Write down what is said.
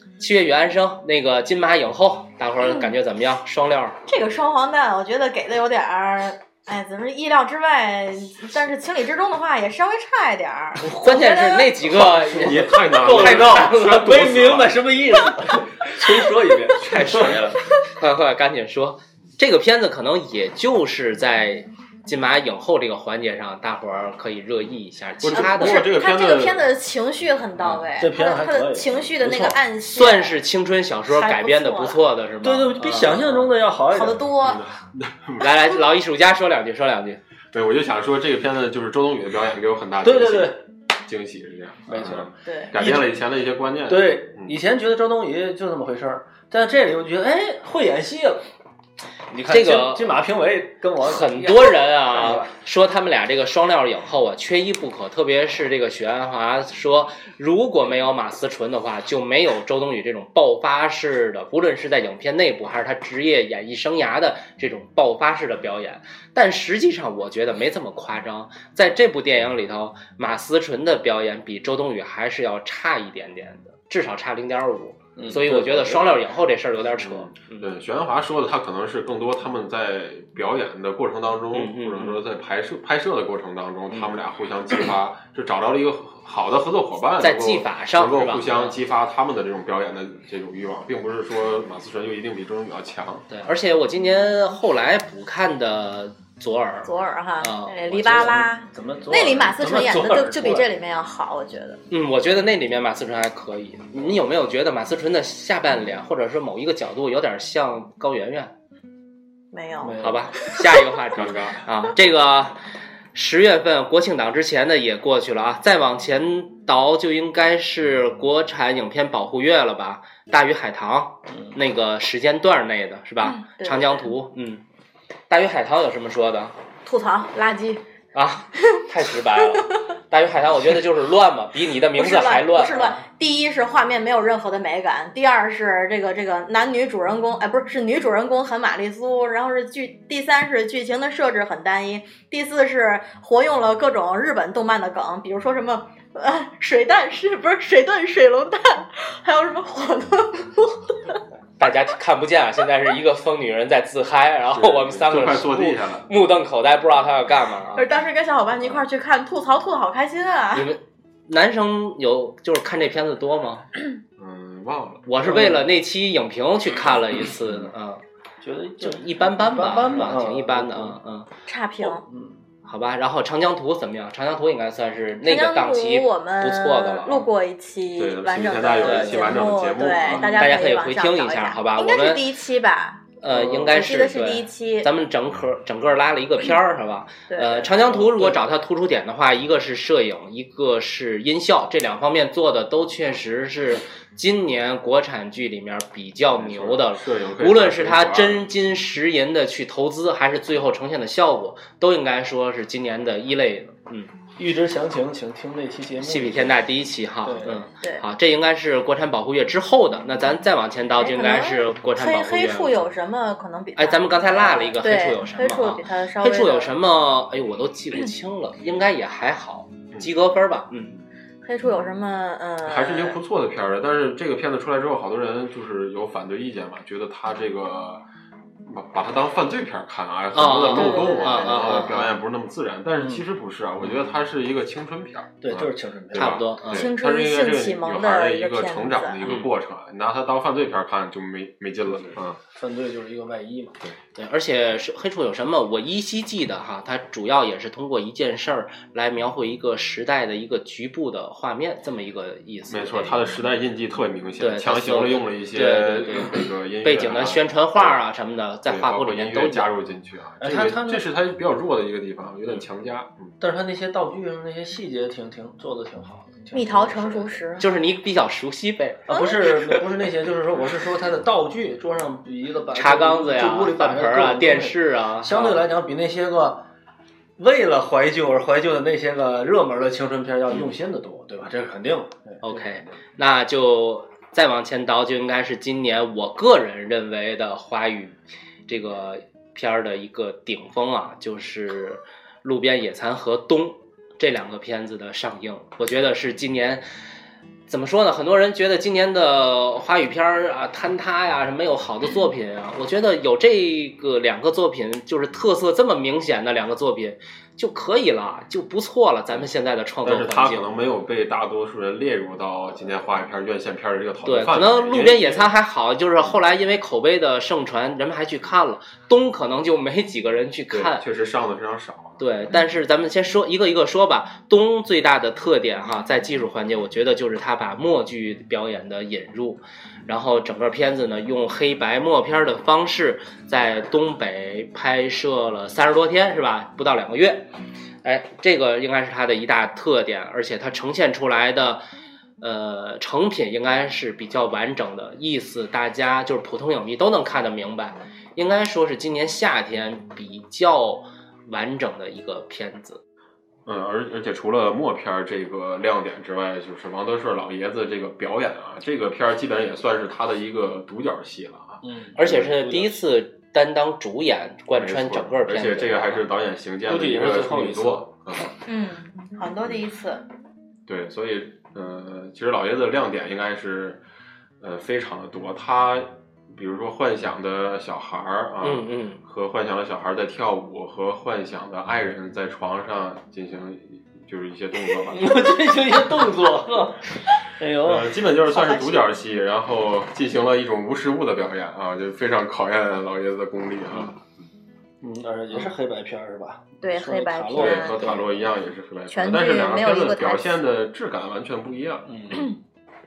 七月与安生，那个金马影后，大伙儿感觉怎么样？双料儿，这个双黄蛋，我觉得给的有点儿。哎，怎么说意料之外？但是情理之中的话，也稍微差一点儿。关键是那几个你 也太难了，太高了虽然多没死了明白什么 意思，重说一遍，太水 了，快快赶紧说！这个片子可能也就是在金马影后这个环节上，大伙儿可以热议一下，其不是他不的不是过这个他片这个子片子的情绪很到位，嗯这片子还他可以的情绪的那个不错暗线算是青春小说改编的不错的是吗？对对，比想象中的要好一好得。点多。嗯啊来来，老艺术家说两句，说两句。对，我就想说这个片子就是周冬雨的表演给我很大惊喜，对嗯对对惊喜是这样，没错嗯，对，改变了以前的一些观 念。，对嗯，以前觉得周冬雨就那么回事儿，但这里我觉得哎会演戏了。你看这个金金马评委跟我很多人 哎啊呀说他们俩这个双料影后啊缺一不可，特别是这个许鞍华说，如果没有马思纯的话，就没有周冬雨这种爆发式的，不论是在影片内部还是她职业演艺生涯的这种爆发式的表演。但实际上，我觉得没这么夸张。在这部电影里头，马思纯的表演比周冬雨还是要差一点点的，至少差零点五。嗯所以我觉得双料影后这事儿有点扯。嗯对，许鞍华说的，他可能是更多他们在表演的过程当中，嗯嗯或者说在拍摄拍摄的过程当中，嗯他们俩互相激发，就找到了一个好的合作伙伴，在能够技法上能是够吧嗯互相激发他们的这种表演的这种欲望，并不是说马思纯就一定比周冬雨要强。对，而且我今年后来补看的左耳，左耳哈啊，那里黎巴拉，嗯怎么左耳那里马思纯演怎的么左就耳就比出来这里面要好，我觉得。嗯，我觉得那里面马思纯还可以。你有没有觉得马思纯的下半脸，或者是某一个角度，有点像高圆圆？没有，没有好吧，下一个话题尴尬，啊，这个十月份国庆档之前的也过去了啊，再往前倒就应该是国产影片保护月了吧，《大鱼海棠》嗯那个时间段内的是吧？嗯对长江图》嗯，《大鱼海棠》有什么说的？吐槽垃圾，啊，太直白了。大鱼海棠，我觉得就是乱嘛，比你的名不是字还乱，不是乱啊乱。第一是画面没有任何的美感，第二是这个这个男女主人公，哎，不是是女主人公很玛丽苏，然后是剧，第三是剧情的设置很单一，第四是活用了各种日本动漫的梗，比如说什么。呃，水蛋是不是水遁、水龙蛋，还有什么火遁？大家看不见啊，现在是一个疯女人在自嗨，然后我们三个就人快坐地下了。目瞪口呆，不知道她要干嘛啊 就是。当时跟小伙伴一块儿去看，吐槽吐的好开心啊！你们男生有就是看这片子多吗？嗯，忘了。我是为了那期影评去看了一次，嗯，觉得就就一般般吧，一般般吧啊挺一般的，嗯嗯嗯。差评。嗯好吧，然后长江图怎么样？长江图应该算是那长个江档期图我不们错的了啊。录过一期对完整现在有一期节完整的节目对，嗯大家大家可可以往回上听一找下下，好吧应我该是们第一期吧，呃，应该我记得是第对。一期。咱们整个整个拉了一个片儿是吧？嗯对呃，长江图如果找它突出点的话，一个是摄影，一个是音效，这两方面做的都确实是今年国产剧里面比较牛的。摄影可以无论是算它一个真金实银的去投资，还是最后呈现的效果，都应该说是今年的一类。嗯，预知详情，请听那期节目。戏比天大第一期哈对，嗯，对，好，这应该是国产保护月之后的。那咱再往前倒，哎就应该是国产保黑护月黑了。处有什么可能比它？哎咱们刚才落了一个黑处有什么啊对黑处比它稍微黑的处有什么？哎呦，我都记不清了，应该也还好，及格分儿吧。嗯，黑处有什么？呃，还是一个不错的片儿，但是这个片子出来之后，好多人就是有反对意见嘛，觉得他这个把把它当犯罪片儿看啊，很多的漏洞啊啊，啊然啊啊后表演不是那么自然。但嗯是其实不是啊，我觉得它是一个青春片儿，对，啊就是青春片对。差吧不多。嗯，青对，春它是一个这性启个蒙女的孩的一个个片成子长的一个嗯过程，拿它当犯罪片儿看就没没劲了，嗯。犯罪就是一个外衣嘛。对，而且是黑处有什么？我依稀记得哈，它主要也是通过一件事儿来描绘一个时代的一个局部的画面，这么一个意思。没错，对它的时代印记特别明对显，强行的用了一些对对对那个音乐啊背景的宣传画啊什么的，在对画包布括里面音都乐有呃加。入进去啊，哎这它个它这是它比较弱的一个地方，有点强加，嗯。但是他那些道具什么那些细节挺挺做的挺好的。挺蜜桃成熟时，就是你比较熟悉呗，啊，不是不是那些，就是说我是说他的道具，桌上一个板茶缸子呀就屋里、饭摆盆着儿各啊、种电东西视啊，相对来讲，比那些个为了怀旧而怀旧的那些个热门的青春片要用心的多，对吧？这是肯定的。对 OK 那就再往前倒，就应该是今年我个人认为的华语这个片儿的一个顶峰啊，就是《路边野餐》和《冬》这两个片子的上映，我觉得是今年。怎么说呢？很多人觉得今年的华语片儿啊坍塌呀，是没有好的作品啊。我觉得有这个两个作品，就是特色这么明显的两个作品就可以了，就不错了。咱们现在的创作但环是境，它可能没有被大多数人列入到今天华语片院线片的这个讨对，论范可围。能路因边为野餐还好，就是后来因为口碑的盛传，人们还去看了。东可能就没几个人去对看。确实上的非常少。对，但是咱们先说一个一个说吧。东最大的特点哈，在技术环节，我觉得就是他把默剧表演的引入，然后整个片子呢用黑白默片的方式，在东北拍摄了三十多天，是吧？不到两个月。哎，这个应该是它的一大特点，而且它呈现出来的，呃，成品应该是比较完整的，意思大家就是普通影迷都能看得明白，应该说是今年夏天比较完整的一个片子。嗯，而而且除了默片儿这个亮点之外，就是王德顺老爷子这个表演啊，这个片儿基本上也算是他的一个独角戏了啊。嗯，而且是 第一次担当主演，贯穿整个而片子。啊且这个还是导演行健估的计一也是个最后处一女次作。嗯，嗯，很多第一次。对，所以呃，其实老爷子的亮点应该是呃非常的多。他比如说幻想的小孩儿啊，嗯嗯，和幻想的小孩在跳舞，和幻想的爱人在床上进行就是一些动作吧。我这就一个动作，呵哎呦，呃，基本就是算是独角戏，然后进行了一种无实物的表演啊，就非常考验老爷子的功力啊。嗯，而且也是黑白片儿是吧？对说黑白塔片洛对，也和儿，塔罗一样也是黑白全片，但是剧两个没有片一子个表台词现的质感完全不一样。嗯，